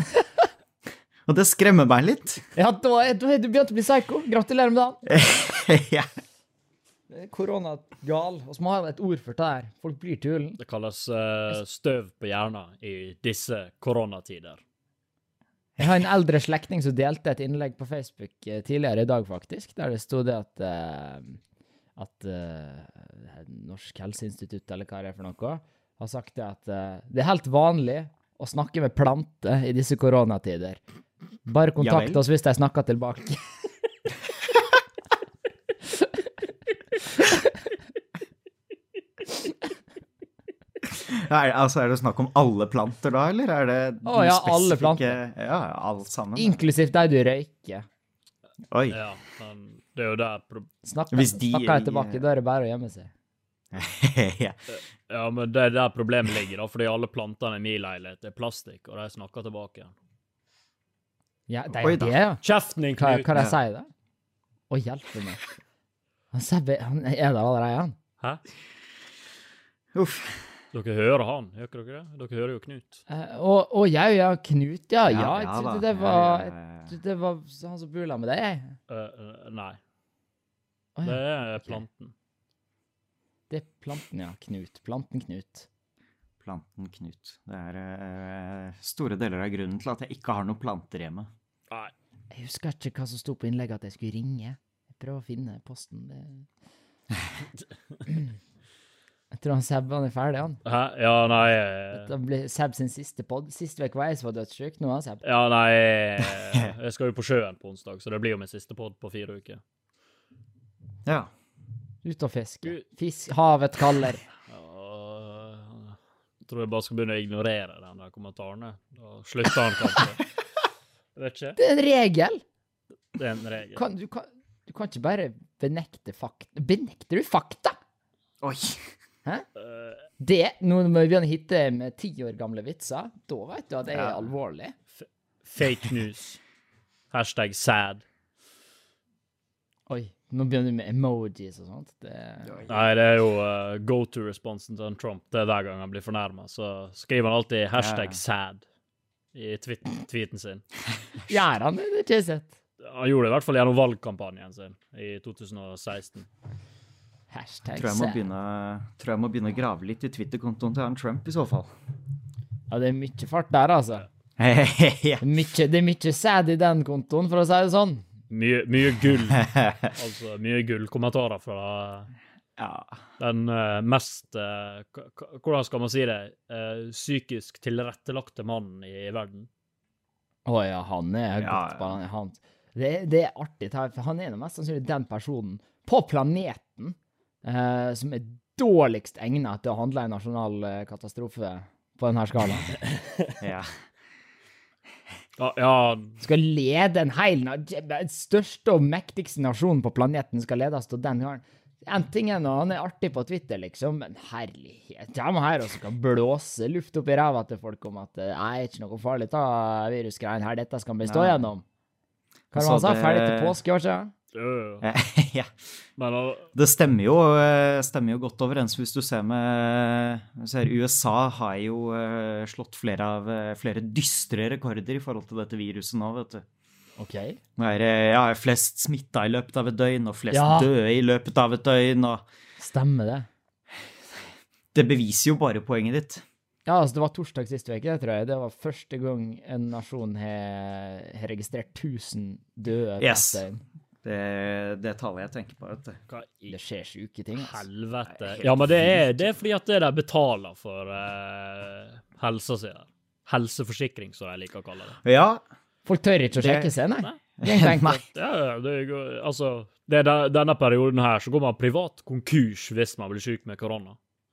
og det skremmer meg litt. Ja, da er da er du begynt å bli psycho. Gratulerer med dagen. ja. Koronagal. Og så må ha et ord for det her. Folk blir tullen. Det kalles uh, støv på hjernen i disse koronatider. Jeg har en eldre slektning som delte et innlegg på Facebook eh, tidligere i dag, faktisk, der det sto det at eh, at eh, Norsk helseinstitutt, eller hva det er for noe, har sagt det at det er helt vanlig å snakke med planter i disse koronatider. Bare kontakt ja oss hvis de snakker tilbake. Er, altså, er det snakk om alle planter da, eller er det Å, ja, alle planter. Ja, alt sammen. Inklusivt de du røyker. Oi. Ja, men det er jo der pro Snakker, Hvis de- snakker jeg tilbake, da er det bare å gjemme seg. ja. Ja, men det er der problemet ligger, da, fordi alle plantene i min leilighet er plastikk, og de snakker tilbake. Ja, det er det, ja. Kjeften din, Hva, Knut! hva de Ja. sier? Å, hjelpe meg. Han, han er der allerede, han. Hæ? Uff. Dere hører han, gjør dere det? Dere hører jo Knut. Eh, Å jeg ja, ja, Knut, ja. Ja, Ja, jeg trodde det var jeg trodde det var han som bor sammen med deg. jeg. Eh, nei, det er planten. planten. Det er planten, ja. Knut. Planten-Knut. Planten Knut. Det er uh, store deler av grunnen til at jeg ikke har noen planter hjemme. Nei. Jeg husker ikke hva som sto på innlegget at jeg skulle ringe. Jeg prøver å finne posten. Det... Jeg tror han Seb han er ferdig, han. Hæ? Ja, nei Det blir Seb sin siste pod. Sist uke var jeg som var dødssyk. Nå er han Seb. Ja, nei eh, Jeg skal jo på sjøen på onsdag, så det blir jo min siste pod på fire uker. Ja. Ut og fiske. Fisk, havet kaller. Ja, jeg tror jeg bare skal begynne å ignorere den der kommentaren. Da slutter han kanskje. Jeg vet ikke. Det er en regel! Det er en regel. Kan, du, kan, du kan ikke bare benekte fakta. Benekter du fakta?! Oi! Eh, Det, når vi begynner å hitte med ti år gamle vitser, da vet du at det er Ja. alvorlig. fake news. Hashtag sad. Oi, nå begynner du med emojis og sånt. Det, Nei, det er jo uh, go to-responsen til Trump. Det er hver gang han blir fornærma. Så skriver han alltid hashtag Ja. sad i tweet tweeten sin. gjør han det? Det har ikke jeg sett. Han gjorde det i hvert fall gjennom valgkampanjen sin i 2016. Hashtag Tror jeg, må begynne, tror jeg må begynne å grave litt i Twitter-kontoen til han Trump i så fall. Ja, det er mye fart der, altså. mykje, Det er mye, sad i den kontoen, for å si det sånn. Mye, mye gull. Altså mye gullkommentarer fra den uh, mest uh, Hvordan skal man si det? Uh, psykisk tilrettelagte mannen i verden. Å ja, han er Ja, godt på han, han. Det, det er artig, for han er mest sannsynlig den personen på planeten eh, som er dårligst egnet til å handle en nasjonal eh, katastrofe på denne skalaen. ja. Ja, ja Skal lede en hel Den største og mektigste nasjonen på planeten skal ledes av den karen. Ting er noe, han er artig på Twitter, liksom, men herlighet de her også kan blåse luft opp i ræva til folk om at det er ikke noe farlig, ta virusgreiene her, dette skal vi stå gjennom. Hva var det han sa? Ferdig til påske, var ikke det? jo. ja. Men uh, Det stemmer jo, eh, stemmer jo godt overens hvis du ser med ser USA har jo eh, slått flere av eh, flere dystre rekorder i forhold til dette viruset nå, vet du. OK. Nå er ja, flest smitta i løpet av et døgn, og flest Ja. døde i løpet av et døgn, og Stemmer det. det beviser jo bare poenget ditt. Ja, altså, det var torsdag sist uke, tror jeg. Det var første gang en nasjon har registrert 1000 døde Yes. Det, det tallet jeg tenker på, vet du. hva i Det skjer sjuke ting, altså. helvete? Nei, Ja, men det er, det er fordi at det de betaler for uh, helsa si. der. Helseforsikring, som jeg liker å kalle det. Ja, Folk tør ikke å Det- sjekke seg, nei. Nei. Det er Nei. Ja, ja, det er, altså, det er den- denne perioden her så går man privat konkurs hvis man blir syk med korona.